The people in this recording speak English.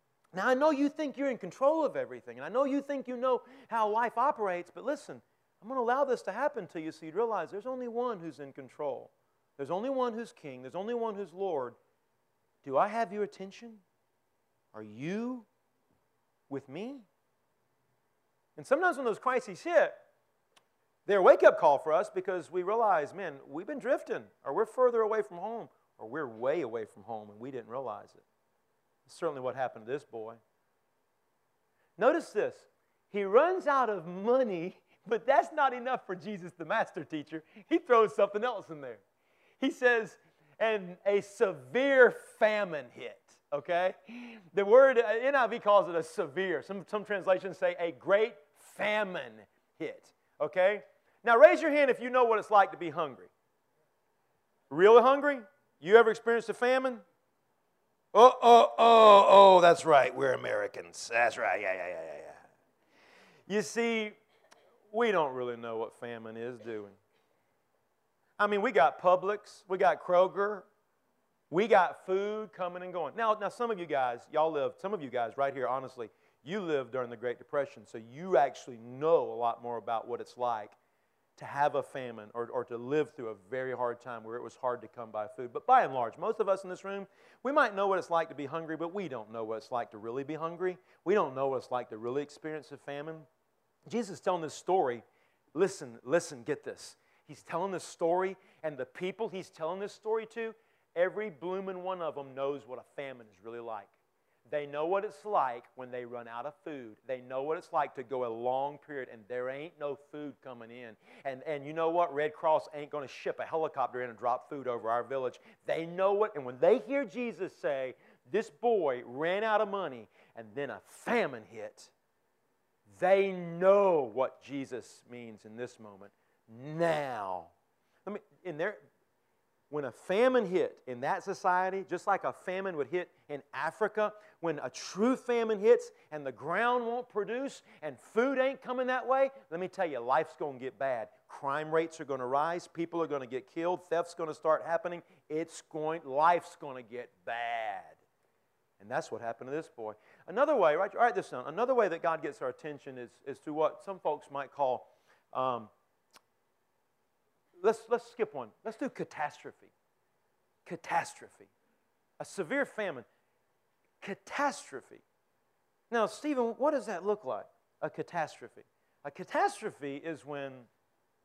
Now, I know you think you're in control of everything, and I know you think you know how life operates, but listen, I'm going to allow this to happen to you so you realize there's only one who's in control. There's only one who's king. There's only one who's Lord. Do I have your attention? Are you with me? And sometimes when those crises hit, they're a wake up call for us because we realize, man, we've been drifting, or we're further away from home, or we're way away from home and we didn't realize it. Certainly what happened to this boy. Notice this he runs out of money, but that's not enough for Jesus, the master teacher. He throws something else in there. He says, and a severe famine hit okay? The word, uh, NIV calls it a severe. Some, some translations say a great famine hit, okay? Now raise your hand if you know what it's like to be hungry. Really hungry? You ever experienced a famine? Oh, oh, oh, oh, that's right. We're Americans. That's right. Yeah, yeah, yeah, yeah, yeah. You see, we don't really know what famine is, doing. I mean, we got Publix, we got Kroger, we got food coming and going. Now, now some of you guys, y'all live, some of you guys right here, honestly, you lived during the Great Depression, so you actually know a lot more about what it's like to have a famine or, or to live through a very hard time where it was hard to come by food. But by and large, most of us in this room, we might know what it's like to be hungry, but we don't know what it's like to really be hungry. We don't know what it's like to really experience a famine. Jesus is telling this story. Listen, listen, get this. He's telling this story, and the people he's telling this story to, Every blooming one of them knows what a famine is really like. They know what it's like when they run out of food. They know what it's like to go a long period and there ain't no food coming in. And, and you know what? Red Cross ain't going to ship a helicopter in and drop food over our village. They know what, and when they hear Jesus say, This boy ran out of money and then a famine hit, they know what Jesus means in this moment. Now, let me, in their, when a famine hit in that society, just like a famine would hit in Africa, when a true famine hits and the ground won't produce and food ain't coming that way, let me tell you, life's going to get bad. Crime rates are going to rise, people are going to get killed, theft's going to start happening. It's going, life's going to get bad. And that's what happened to this boy. Another way, write, write this down. Another way that God gets our attention is, is to what some folks might call um, let's, let's skip one. Let's do catastrophe. Catastrophe. A severe famine. Catastrophe. Now, Stephen, what does that look like? A catastrophe. A catastrophe is when